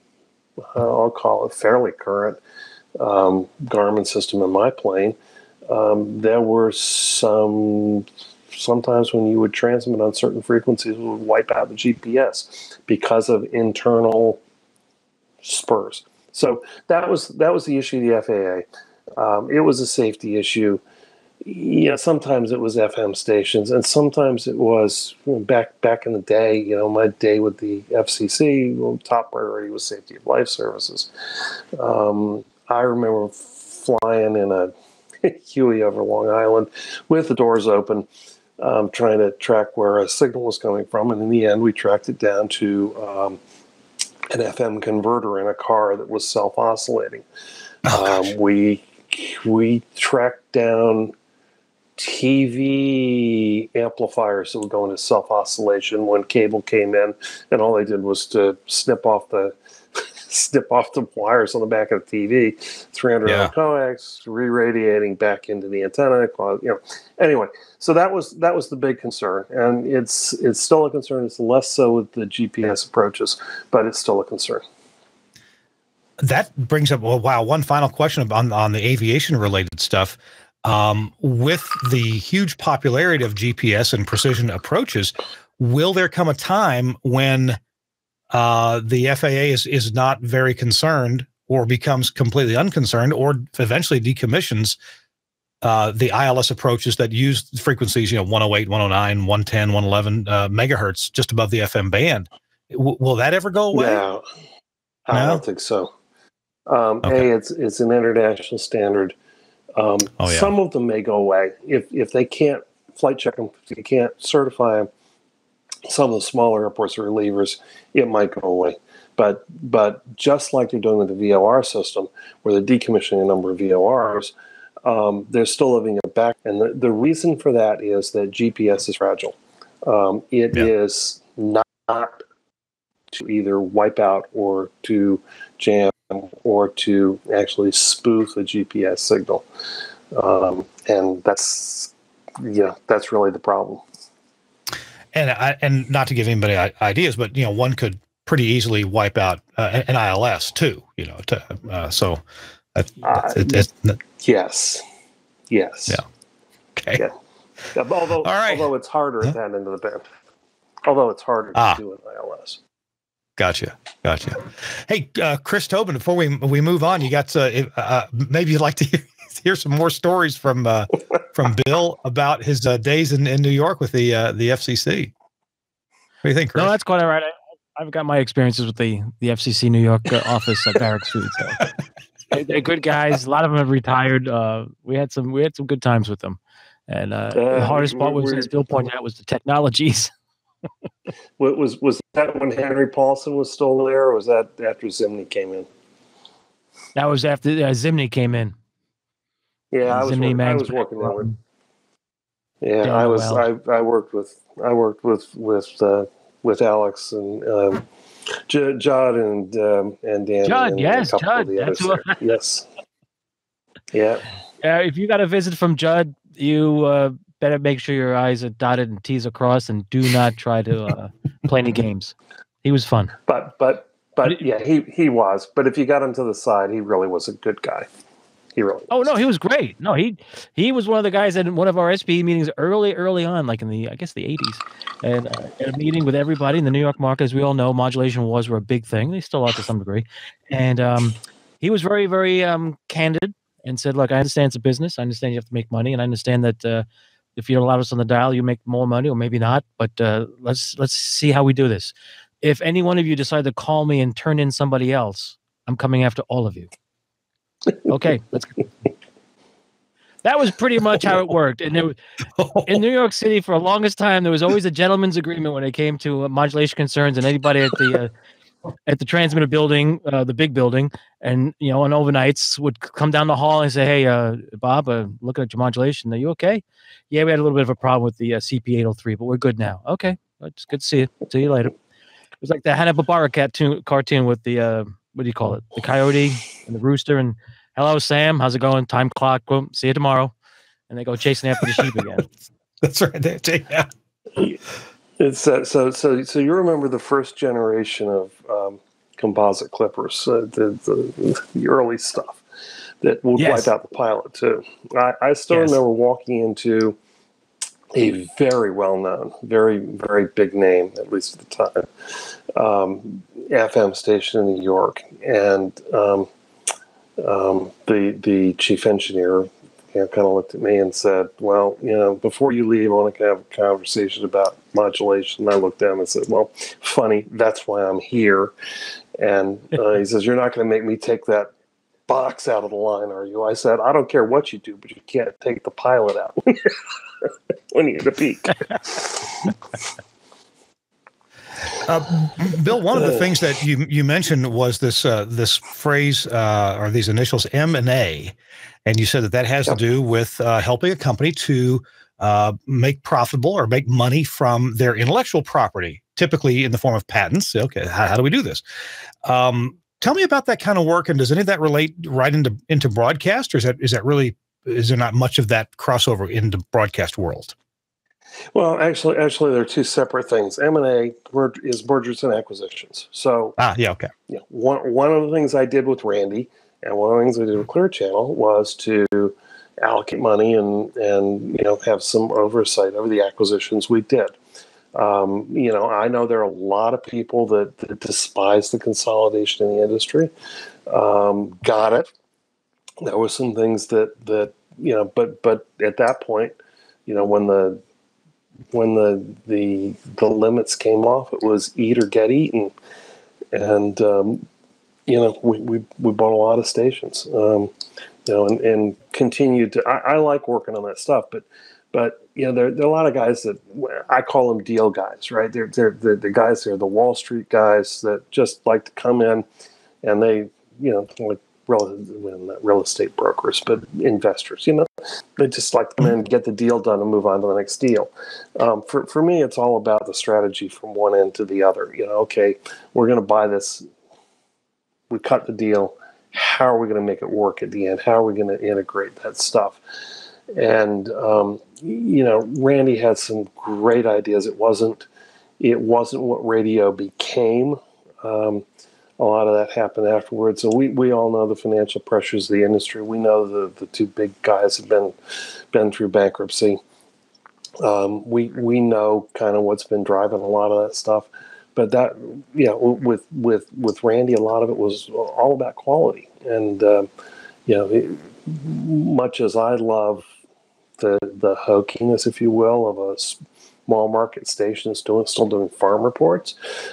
I'll call it fairly current um, Garmin system in my plane, um, there were some sometimes when you would transmit on certain frequencies, it would wipe out the GPS because of internal spurs. So that was that was the issue of the FAA. Um, it was a safety issue yeah, sometimes it was FM stations, and sometimes it was you know, back back in the day. You know, my day with the FCC, top priority was safety of life services. Um, I remember flying in a Huey over Long Island with the doors open, um, trying to track where a signal was coming from, and in the end, we tracked it down to um, an FM converter in a car that was self oscillating. Oh, um, we we tracked down TV amplifiers that would go into self oscillation when cable came in, and all they did was to snip off the snip off the wires on the back of the TV, 300 yeah. ohm coax, re-radiating back into the antenna. You know, anyway, so that was that was the big concern, and it's it's still a concern. It's less so with the GPS approaches, but it's still a concern. That brings up well, wow. One final question on on the aviation related stuff um, with the huge popularity of GPS and precision approaches, will there come a time when uh, the FAA is is not very concerned or becomes completely unconcerned or eventually decommissions uh, the ILS approaches that use frequencies, you know, 108, 109, 110, 111 uh, megahertz just above the FM band. W- will that ever go away? No, I no? don't think so. Um, okay. A, it's it's an international standard. Um, oh, yeah. Some of them may go away if if they can't flight check them, if they can't certify them. Some of the smaller airports or relievers, it might go away. But but just like they're doing with the VOR system, where they're decommissioning a number of VORs, um, they're still living it back. And the, the reason for that is that GPS is fragile. Um, it yeah. is not to either wipe out or to jam or to actually spoof a GPS signal. Um, and that's, know, that's really the problem. And I, and not to give anybody ideas, but you know, one could pretty easily wipe out uh, an ILS too. You know, to, uh, so uh, it, Yes. Yes. Yeah. Okay. Yeah. although, All right. although it's harder at that end of the band. Although it's harder Ah. to do in ILS. Gotcha, gotcha. Hey, uh, Chris Tobin, before we we move on, you got uh, uh, maybe you'd like to hear, hear some more stories from uh, from Bill about his uh, days in, in New York with the uh, the FCC. What do you think, Chris? No, that's quite all right. I, I've got my experiences with the the FCC New York uh, office at Varick Street. So. They- They're good guys. A lot of them have retired. Uh, we had some we had some good times with them, and uh, the hardest part was, as Bill pointed out, was the technologies. Wa- Was was that when Henry Paulson was still there, or was that after Zimney came in? That was after uh, Zimney came in. Yeah, I was, work- I was working with. Yeah, Dan I was. Noel. I, I worked with. I worked with with uh, with Alex and um, J- Judd and um, and Dan. Judd, and yes, a couple of Judd, that's there. yes. Yeah. Uh, if you got a visit from Judd, you uh, better make sure your I's are dotted and T's across, and do not try to uh, play any games. He was fun. But but But but yeah, he he was. But if you got him to the side, he really was a good guy. He really. Oh no, he was great. No, he he was one of the guys at one of our SPE meetings early, early on, like in the I guess the eighties, and uh, a meeting with everybody in the New York market. As we all know, modulation wars were a big thing. They still are to some degree, and um, he was very, very um, candid and said, "Look, I understand it's a business. I understand you have to make money, and I understand that uh, if you don't allow us on the dial, you make more money, or maybe not. But uh, let's let's see how we do this. If any one of you decide to call me and turn in somebody else, I'm coming after all of you." Okay, let's. That was pretty much how it worked. And there, in New York City, for the longest time, there was always a gentleman's agreement when it came to uh, modulation concerns, and anybody at the uh, at the transmitter building, uh, the big building, and you know, on overnights would come down the hall and say, "Hey, uh, Bob, uh, looking at your modulation, are you okay?" Yeah, we had a little bit of a problem with the uh, CP803, but we're good now. Okay, it's good to see you. See you later. It was like the Hanna Barbera cartoon, cartoon with the what do you call it? The coyote and the rooster and hello Sam, how's it going? Time clock. Well, see you tomorrow. And they go chasing after the sheep again. That's right. There, yeah. It's uh, so so so. You remember the first generation of um, composite clippers, uh, the, the the early stuff that would Yes. wipe out the pilot too. I, I still Yes. remember walking into a very well known, very very big name, at least at the time, um, FM station in New York, and um, um, the the chief engineer you know, kind of looked at me and said, "Well, you know, before you leave, I want to have a conversation about modulation." And I looked him and said, "Well, funny, that's why I'm here." And uh, he says, "You're not going to make me take that box out of the line, are you?" I said, "I don't care what you do, but you can't take the pilot out when you're the peak." Uh, Bill, one of the things that you you mentioned was this uh, this phrase uh, or these initials M and A, and you said that that has Yep. to do with uh, helping a company to uh, make profitable or make money from their intellectual property, typically in the form of patents. Okay, how, how do we do this? Um, tell me about that kind of work, and does any of that relate right into into broadcast, or is that is that really is there not much of that crossover in the broadcast world? Well, actually, actually, they're two separate things. M and A is mergers and acquisitions. So Ah, yeah, okay. you know, one one of the things I did with Randy, and one of the things I did with Clear Channel was to allocate money and and you know have some oversight over the acquisitions we did. Um, you know, I know there are a lot of people that, that despise the consolidation in the industry. Um, got it. There were some things that that you know, but but at that point, you know, when the when the the the limits came off, it was eat or get eaten, and um, you know we, we we bought a lot of stations, um, you know, and, and continued to. I, I like working on that stuff, but but you know there, there are a lot of guys that I call them deal guys, right? They're they're the, the guys they're the Wall Street guys that just like to come in, and they you know like real real estate brokers, but investors, you know, they just like to come in and get the deal done and move on to the next deal. Um, for for me, it's all about the strategy from one end to the other. You know, okay, we're going to buy this. We cut the deal. How are we going to make it work at the end? How are we going to integrate that stuff? And um, you know, Randy had some great ideas. It wasn't it wasn't what radio became. Um, a lot of that happened afterwards. So we, we all know the financial pressures of the industry. We know the, the two big guys have been been through bankruptcy. Um, we we know kind of what's been driving a lot of that stuff. But that know with with with Randy, a lot of it was all about quality. And uh, you know, it, much as I love the the hokiness, if you will, of a small market station still still doing farm reports.